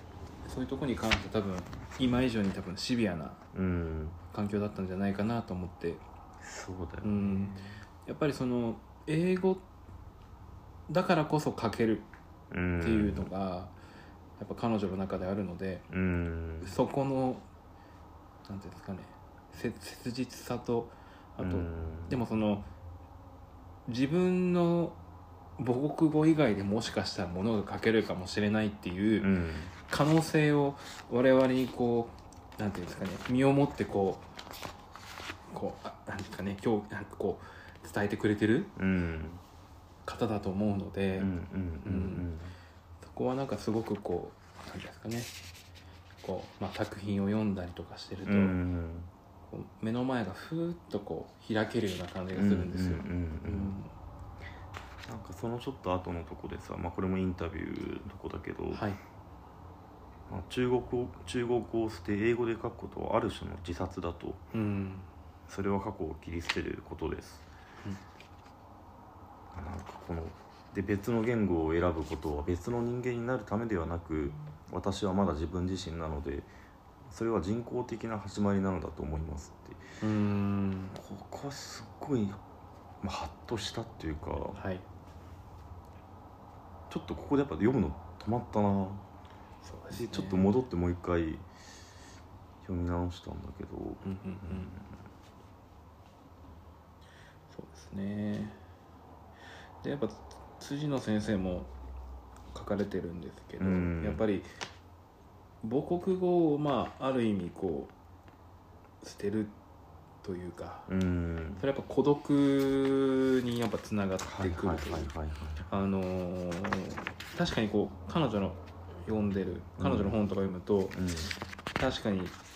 そういうとこに関して多分今以上に多分シビアなうん環境だったんじゃないかなと思って、そうだようねん、やっぱりその英語だからこそ書けるんっていうのが、やっぱ彼女の中であるのでうんそこのなんていうんですかね切切実さとあと、うんでもその自分の母国語以外でもしかしたらものが書けるかもしれないっていううん可能性を我々にこうなんていうんですかね身をもってこうこうあなんですかね今日なんかこう伝えてくれてるうん方だと思うので、うんうんうんそこはなんかすごくこうなんていうんですかねこう、まあ、作品を読んだりとかしてると、うんうんこう目の前がふーっとこう開けるような感じうがするんですよ。うんうんうんなんかそのちょっと後のとこでさ、まあ、これもインタビューのとこだけど、うんはいまあ中国語中国語を捨て英語で書くことはある種の自殺だとうんそれは過去を切り捨てることです、なんかこので別の言語を選ぶことは別の人間になるためではなく私はまだ自分自身なのでそれは人工的な始まりなのだと思いますってうーんここはすっごい、まあ、ハッとしたっていうかはいちょっとここでやっぱ読むの止まったなそうでちょっと戻ってもう一回読み直したんだけど、うんうんうんそうですねでやっぱ辻野先生も書かれてるんですけど、うんやっぱり母国語をまあある意味こう捨てるというかうんそれはやっぱ孤独にやっぱつながってはいくはいるはいというかはいあのー確かにこう彼女の読んでる彼女の本とか読むと、確かに、